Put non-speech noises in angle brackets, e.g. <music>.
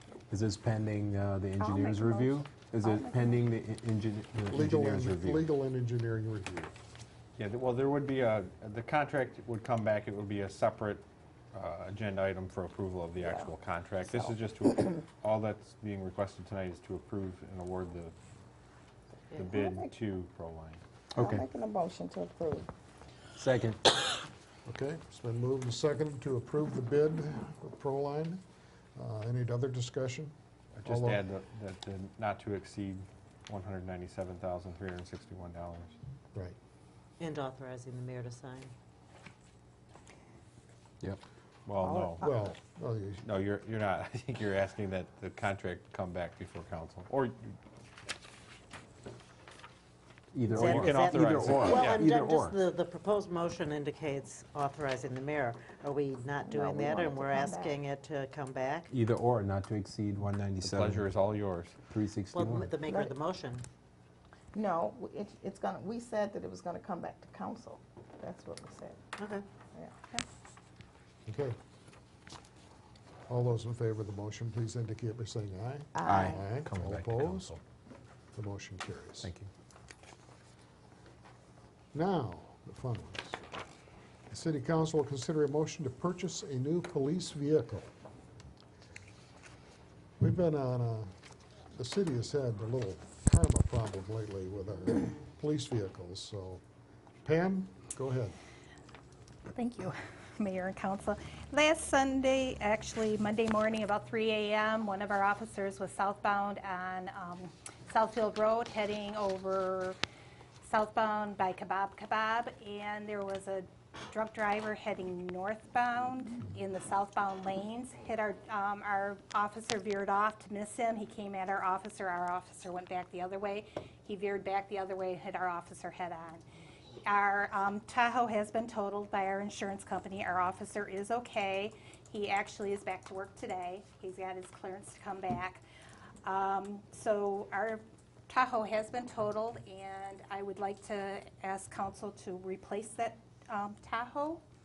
Is this pending uh, the I'll engineer's make a review? motion. Is I'll make it a pending the en- engin- the Legal engineer's and, review? legal and engineering review. Yeah, th- well, there would be a, the contract would come back, it would be a separate uh, agenda item for approval of the actual contract. This So- is just to, <coughs> all that's being requested tonight is to approve and award the, the bid to Proline. Okay. I'm making a motion to approve. Second. Okay, it's been moved and seconded to approve the bid with Proline. Uh, Any other discussion? Just Although- add the- that the not to exceed $197,361. Right. And authorizing the mayor to sign. Yep. Well, no. Well, oh, no, you- No, you're, you're not. <laughs> I think you're asking that the contract come back before council. Or, you- Either Is or. that- or you can is that- Either authorize. it. or. Well, Yeah. and Either then just or. the, the proposed motion indicates authorizing the mayor. Are we not No, doing we that want it and to we're come back. asking it to come back? Either or, not to exceed The 197. pleasure is all yours. Well, 361. the maker of the Right. motion. No, w- it, it's gonna, we said that it was gonna come back to council. That's what we said, Okay. yeah. okay. All those in favor of the motion, please indicate by saying aye. Aye. Aye. Coming All back to opposed? council. The motion carries. Thank you. Now, the fun ones. The city council will consider a motion to purchase a new police vehicle. We've been on a, the city has had a little karma problem lately with our police vehicles, so Pam, go ahead. Thank you, <laughs> Mayor and Council. Last Sunday, actually Monday morning, about 3 a.m., one of our officers was southbound on um, Southfield Road, heading over southbound by Kebab Kebab, and there was a drunk driver heading northbound in the southbound lanes. Hit our, um, our officer veered off to miss him. He came at our officer. Our officer went back the other way. He veered back the other way, hit our officer head on. Our um, Tahoe has been totaled by our insurance company. Our officer is okay. He actually is back to work today. He's got his clearance to come back. Um, So our Tahoe has been totaled, and I would like to ask council to replace that um, Tahoe.